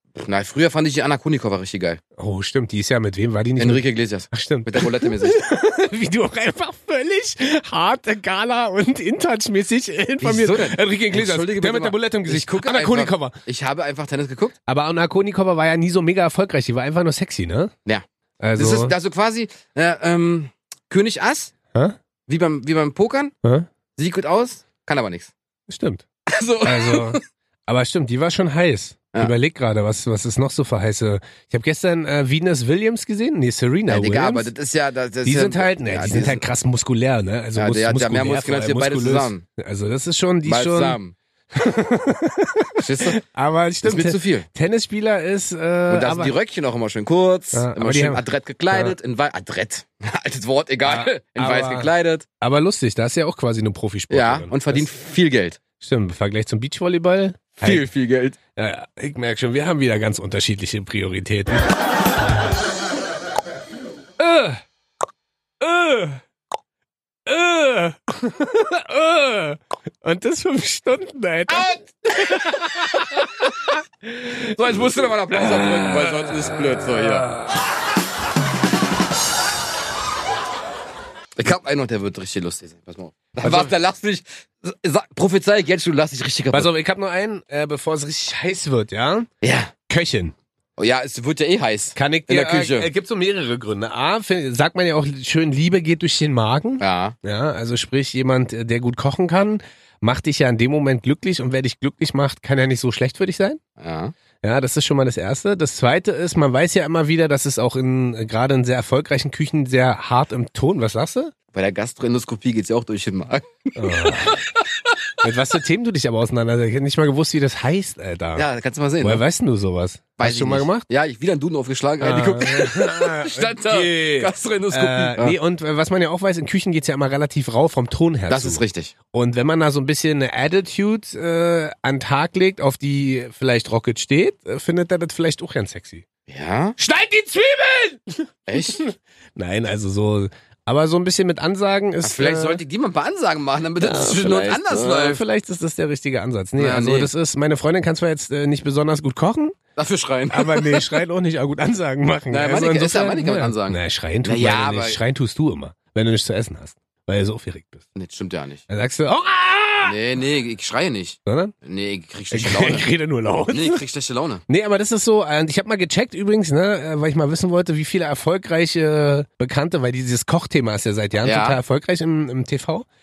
Pff, Na, früher fand ich die Anna Kunikova richtig geil. Oh, stimmt, die ist ja mit wem? War die nicht? mit- Enrique Iglesias. Ach, stimmt. Mit der Roulette im Gesicht. wie du auch einfach völlig hart äh, Gala und Intouch-mäßig informiert. Wieso denn? Enrique Iglesias, Entschuldige der bitte mit der mal. Bulette im Gesicht. Ich gucke Anna einfach. Konikova. Ich habe einfach Tennis geguckt. Aber Anna Konikova war ja nie so mega erfolgreich. Die war einfach nur sexy, ne? Ja. Das Also, ist also quasi äh, ähm, König Ass, Hä? wie beim, wie beim Pokern. Hä? Sieht gut aus, kann aber nichts. stimmt. Also, Also, aber stimmt, die war schon heiß. Ja. Überleg gerade, was, was ist noch so für heiße. Ich habe gestern äh, Venus Williams gesehen. Nee, Serena ja, Williams. Äh, Digga, aber das ist ja. Das, das die ist ja- sind halt, ne, ja, die sind halt krass muskulär, ne? Also Ja, mus der hat ja muskulär, mehr Muskeln als vor wir allem beide muskulös. zusammen. Also das ist schon, die Bald schon. zusammen. Verstehst du? Aber Das ist stimmt, mir zu viel. Tennisspieler ist. Äh, Und da aber, sind die Röckchen auch immer schön kurz, Ja, aber immer die schön haben- adrett gekleidet, in weiß. Adrett. Altes Wort, egal. Ja, in weiß aber- gekleidet. aber lustig, da ist ja auch quasi eine Profisportlerin. Ja, und verdient viel Geld. Das, stimmt, im Vergleich zum Beachvolleyball. Viel, viel Geld. Ja, ja, ich merke schon, wir haben wieder ganz unterschiedliche Prioritäten. äh, äh, äh, äh. Und das fünf Stunden, Alter. So, jetzt musst du nochmal Applaus Ah. abdrücken, weil sonst ist blöd so hier. Ich hab einen und der wird richtig lustig sein. Pass mal auf. Da, was, da lachst du dich. Sa- Prophezei ich jetzt schon, lass dich richtig kaputt. Pass auf, ich habe nur einen, äh, bevor es richtig heiß wird, ja? Ja. Köchin. Oh, ja, es wird ja eh heiß. Kann ich In dir, der Küche. Äh, äh, gibt so mehrere Gründe. A, find, sagt man ja auch schön, Liebe geht durch den Magen. Ja. Ja, also sprich, jemand, äh, der gut kochen kann, macht dich ja in dem Moment glücklich und wer dich glücklich macht, kann ja nicht so schlecht für dich sein. Ja. Ja, das ist schon mal das Erste. Das Zweite ist, man weiß ja immer wieder, dass es auch in äh, gerade in sehr erfolgreichen Küchen sehr hart im Ton. Was sagst du? Bei der Gastroendoskopie geht's ja auch durch den Magen. Oh. Mit was für Themen du dich aber auseinandersetzt? Ich hätte nicht mal gewusst, wie das heißt, Alter. Ja, das kannst du mal sehen. ne? Woher weißt denn du sowas? Weiß Hast du ich schon mal nicht. gemacht? Ja, ich wieder einen Duden aufgeschlagen, reingeguckt. Ah, Stand da. okay. Gastroendoskopie. Äh, nee, und äh, was man ja auch weiß, in Küchen geht's ja immer relativ rau vom Ton her. das zu. ist richtig. Und wenn man da so ein bisschen eine Attitude äh, an den Tag legt, auf die vielleicht Rocket steht, äh, findet er das vielleicht auch ganz sexy. Ja? Schneid die Zwiebel! Echt? Nein, also so. Aber so ein bisschen mit Ansagen ist. Vielleicht äh, sollte ich die mal ein paar Ansagen machen, damit ja, das zwischen uns vielleicht, anders äh, läuft. Vielleicht ist das der richtige Ansatz. Nee, Ja, also nee. das ist, meine Freundin kann zwar jetzt äh, nicht besonders gut kochen, Dafür schreien. aber nee, schreien auch nicht, aber gut Ansagen machen. Naja, also Manni- ist ja insofern, Manni kann man ja. Ansagen. Naja, schreien, tut Naja, man ja aber- nicht. schreien tust du immer, wenn du nichts zu essen hast, weil du so aufgeregt bist. Nee, das stimmt ja nicht. Dann sagst du, oh, ah! Nee, nee, ich schreie nicht. Sondern? Nee, ich krieg schlechte Ich, Laune. rede nur laut. Nee, ich krieg schlechte Laune. Nee, aber das ist so, äh, ich habe mal gecheckt übrigens, ne, äh, weil ich mal wissen wollte, wie viele erfolgreiche Bekannte, weil dieses Kochthema ist ja seit Jahren Ja. total erfolgreich im, im TV.